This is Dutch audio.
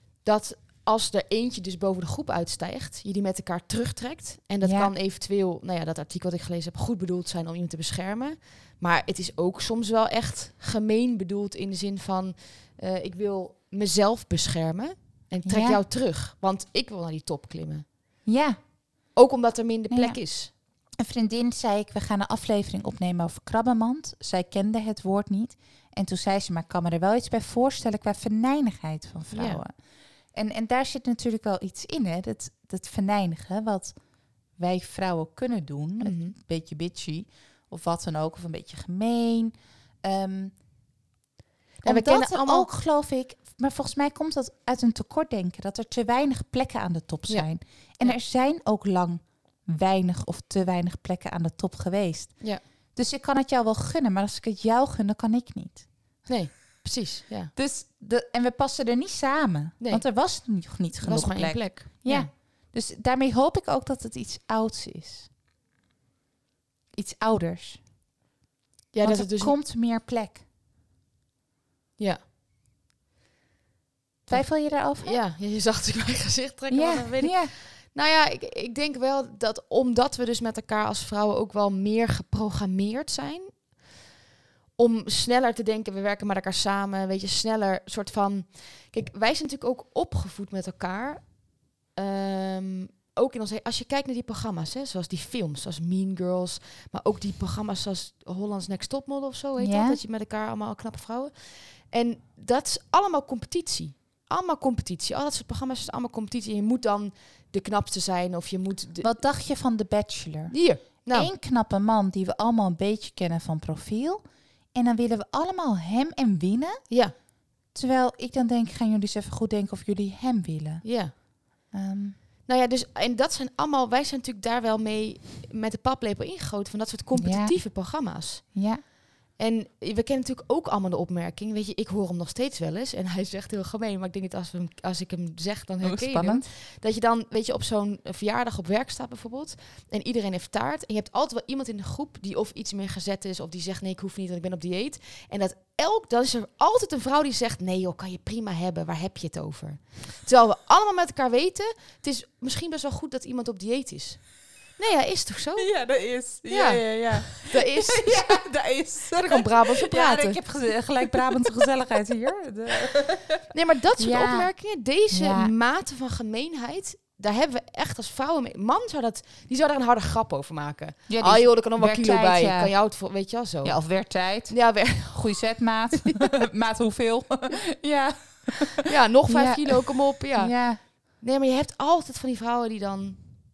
dat als er eentje dus boven de groep uitstijgt, je die met elkaar terugtrekt. En dat Ja. kan eventueel, nou ja, dat artikel wat ik gelezen heb, goed bedoeld zijn om iemand te beschermen. Maar het is ook soms wel echt gemeen bedoeld in de zin van, eh, ik wil mezelf beschermen en ik trek Ja. jou terug. Want ik wil naar die top klimmen. ja. Ook omdat er minder Ja, ja. plek is. Een vriendin zei ik, we gaan een aflevering opnemen over krabbenmand. Zij kende het woord niet. En toen zei ze, maar ik kan me er wel iets bij voorstellen qua venijnigheid van vrouwen. En, en daar zit natuurlijk wel iets in, hè? Dat, dat venijnigen, wat wij vrouwen kunnen doen. Een Mhm. beetje bitchy, of wat dan ook, of een beetje gemeen. Ehm we en we kennen kennen allemaal- ook, geloof ik, maar volgens mij komt dat uit een tekortdenken. Dat er te weinig plekken aan de top Ja. zijn. En Ja. er zijn ook lang weinig of te weinig plekken aan de top geweest. Ja. Dus ik kan het jou wel gunnen, maar als ik het jou gun, dan kan ik niet. Nee, precies. Ja. Dus de, en we passen er niet samen. Nee. Want er was nog niet Er was genoeg maar één plek. plek. Ja. Dus daarmee hoop ik ook dat het iets ouds is. Iets ouders. Ja, Want dat het er dus... komt meer plek. Ja. Twijfel je daarover? ja, je zag het in mijn gezicht trekken. maar dat weet ik ja. Nou ja, ik, ik denk wel dat omdat we dus met elkaar als vrouwen ook wel meer geprogrammeerd zijn. Om sneller te denken, we werken met elkaar samen. Weet je, sneller soort van. Kijk, wij zijn natuurlijk ook opgevoed met elkaar. Ehm, ook in ons, als je kijkt naar die programma's, hè, zoals die films, zoals Mean Girls, maar ook die programma's zoals Hollands Next Topmodel of zo, heet Ja. dat, dat je met elkaar allemaal knappe vrouwen. En dat is allemaal competitie. Allemaal competitie. Al dat soort programma's is allemaal competitie. En je moet dan de knapste zijn of je moet... De... Wat dacht je van The Bachelor? Hier. Nou, Eén knappe man die we allemaal een beetje kennen van profiel. En dan willen we allemaal hem en winnen. ja, Terwijl ik dan denk, gaan jullie eens even goed denken of jullie hem willen. ja. Ehm, Nou ja, dus en dat zijn allemaal... Wij zijn natuurlijk daar wel mee met de paplepel ingegoten van dat soort competitieve programma's. ja. En we kennen natuurlijk ook allemaal de opmerking. Weet je, ik hoor hem nog steeds wel eens. En hij zegt heel gemeen, maar ik denk niet als, we hem, als ik hem zeg, dan herken je hem. spannend. Dat je dan, weet je, op zo'n eh, verjaardag op werk staat bijvoorbeeld. En iedereen heeft taart. En je hebt altijd wel iemand in de groep die of iets meer gezet is. Of die zegt, nee, ik hoef niet, want ik ben op dieet. En dat elk, dan is er altijd een vrouw die zegt, nee joh, kan je prima hebben. Waar heb je het over? Terwijl we allemaal met elkaar weten, het is misschien best wel goed dat iemand op dieet is. Nee, ja, is toch zo? Ja, dat is. Ja, ja, ja. Dat is. Ja, dat is. Daar kan Brabant voor praten. ik heb geze- gelijk Brabantse gezelligheid hier. De- Nee, maar dat soort Ja. opmerkingen, deze Ja. mate van gemeenheid, daar hebben we echt als vrouwen mee. Man zou dat, die zou daar een harde grap over maken. Ja, dus- Ah joh, er kan nog wel werktijd, kilo bij. ja. Kan jou het voor, weet je wel zo. ja, of weer tijd. Ja, weer- Goeie zetmaat. maat hoeveel? ja. ja, nog vijf Ja. kilo, kom op. Ja. ja. Nee, maar je hebt altijd van die vrouwen die dan...